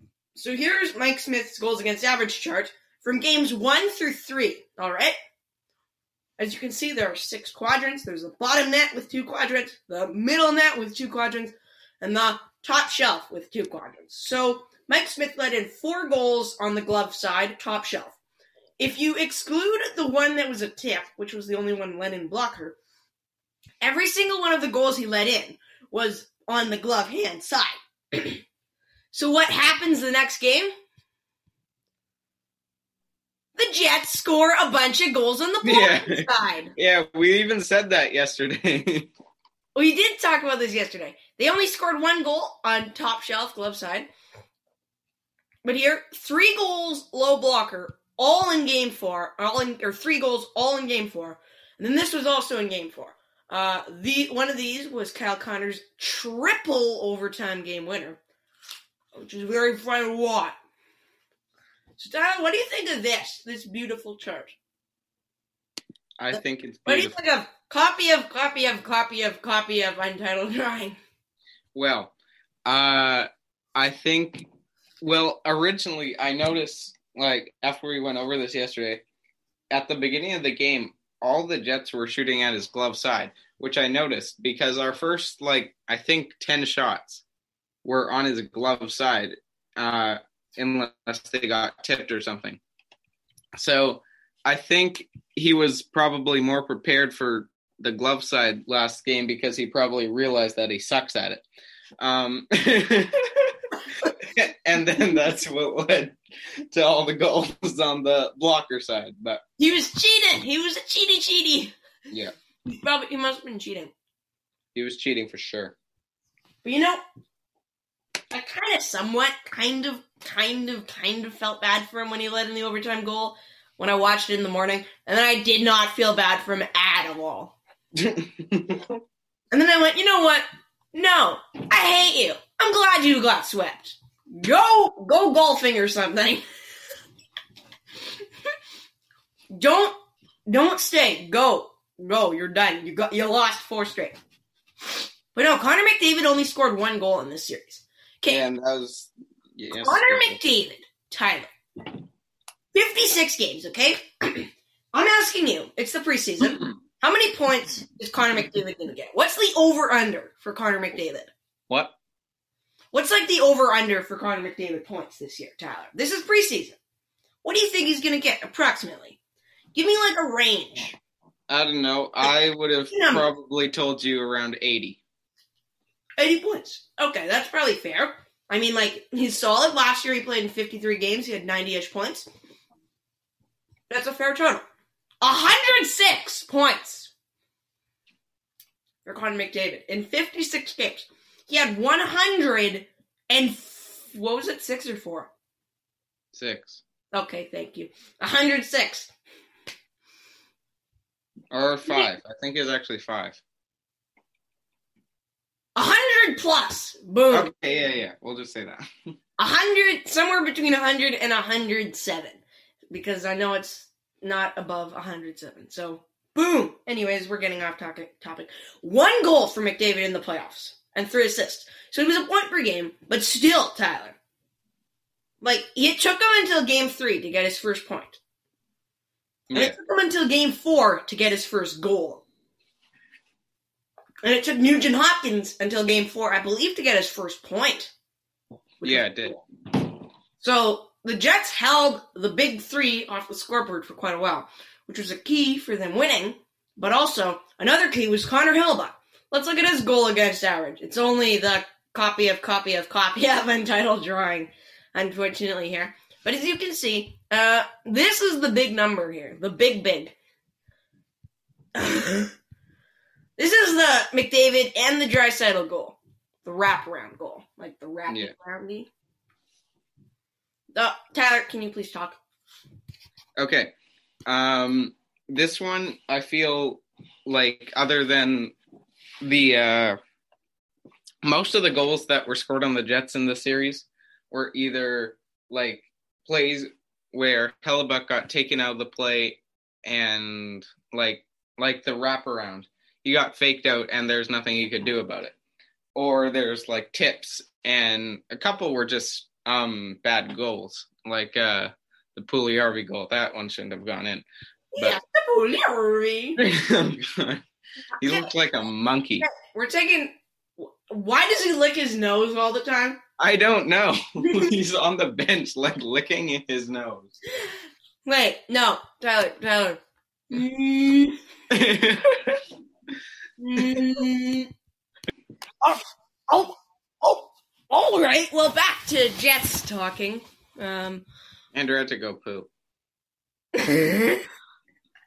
So here's Mike Smith's goals against average chart from games one through three. All right. As you can see, there are six quadrants. There's the bottom net with two quadrants, the middle net with two quadrants, and the top shelf with two quadrants. So Mike Smith led in four goals on the glove side, top shelf. If you exclude the one that was a tip, which was the only one led in blocker, every single one of the goals he let in was on the glove hand side. so what happens the next game? The Jets score a bunch of goals on the blocker Yeah. side. Yeah, we even said that yesterday. We did talk about this yesterday. They only scored one goal on top shelf glove side. But here, three goals low blocker, all in game four, all in or three goals all in game four. And then this was also in game four. Uh the one of these was Kyle Connor's triple overtime game winner. Which is very fun to watch. So Tyler, what do you think of this? This beautiful chart. I think it's What do you beautiful. think of copy of copy of copy of copy of untitled drawing? Well, uh, I think. Well, originally I noticed, like after we went over this yesterday, at the beginning of the game, all the Jets were shooting at his glove side, which I noticed because our first, like I think, ten shots were on his glove side, uh, unless they got tipped or something. So I think he was probably more prepared for the glove side last game because he probably realized that he sucks at it. Um, and then that's what led to all the goals on the blocker side. But He was cheating. He was a cheaty cheaty. yeah, Probably he must have been cheating. he was cheating for sure. But you know, I kind of somewhat, kind of, kind of, kind of felt bad for him when he led in the overtime goal when I watched it in the morning, and then I did not feel bad for him at all. And then I went, you know what? No, I hate you. I'm glad you got swept. Go, go golfing or something. don't, don't stay. Go, go. You're done. You got, you lost four straight. But no, Connor McDavid only scored one goal in this series. Okay, and that was yeah, Connor McDavid, Tyler. 56 games, okay? I'm asking you, it's the preseason. How many points is Connor McDavid going to get? What's the over under for Connor McDavid? What? What's like the over under for Connor McDavid points this year, Tyler? This is preseason. What do you think he's going to get approximately? Give me like a range. I don't know. I would have probably told you around eighty. 80 points. Okay, that's probably fair. I mean, like, he's solid. Last year he played in 53 games. He had 90 ish points. That's a fair total. 106 points for Connor McDavid in 56 games. He had 100 and what was it, six or four? Six Okay, thank you. 106. or five. I think it was actually five. 100 plus. Boom. Okay, yeah, yeah. We'll just say that. 100 somewhere between 100 and 107 because I know it's not above 107. So, boom. Anyways, we're getting off topic. Topic. One goal for McDavid in the playoffs and three assists. So he was a point per game, but still, Tyler. Like it took him until game three to get his first point, and Yeah. it took him until game four to get his first goal. And it took Nugent Hopkins until game four, I believe, to get his first point. Yeah, it did. so the Jets held the big three off the scoreboard for quite a while, which was a key for them winning. But also another key was Connor Hellebuyck. Let's look at his goal against average. It's only the copy of copy of copy of entitled drawing, unfortunately here. But as you can see, uh, this is the big number here, the big big. this is the McDavid and the Draisaitl goal, the wraparound goal, like the wrap Yeah. aroundy. Uh, Tyler, can you please talk? Okay. Um, this one, I feel like, other than the uh, most of the goals that were scored on the Jets in the series were either like plays where Hellebuyck got taken out of the play and like like the wraparound. he got faked out and there's nothing he could do about it. Or there's like tips and a couple were just um bad goals. Like uh the Puljujarvi goal. That one shouldn't have gone in. Yeah, the Larry. he looks like a monkey. We're taking. Why does he lick his nose all the time? I don't know. He's on the bench, like licking his nose. Wait, no, Tyler, Tyler. Mm, mm. oh, oh, oh, all right. Well, back to Jets talking. Um, Andrew had to go poop.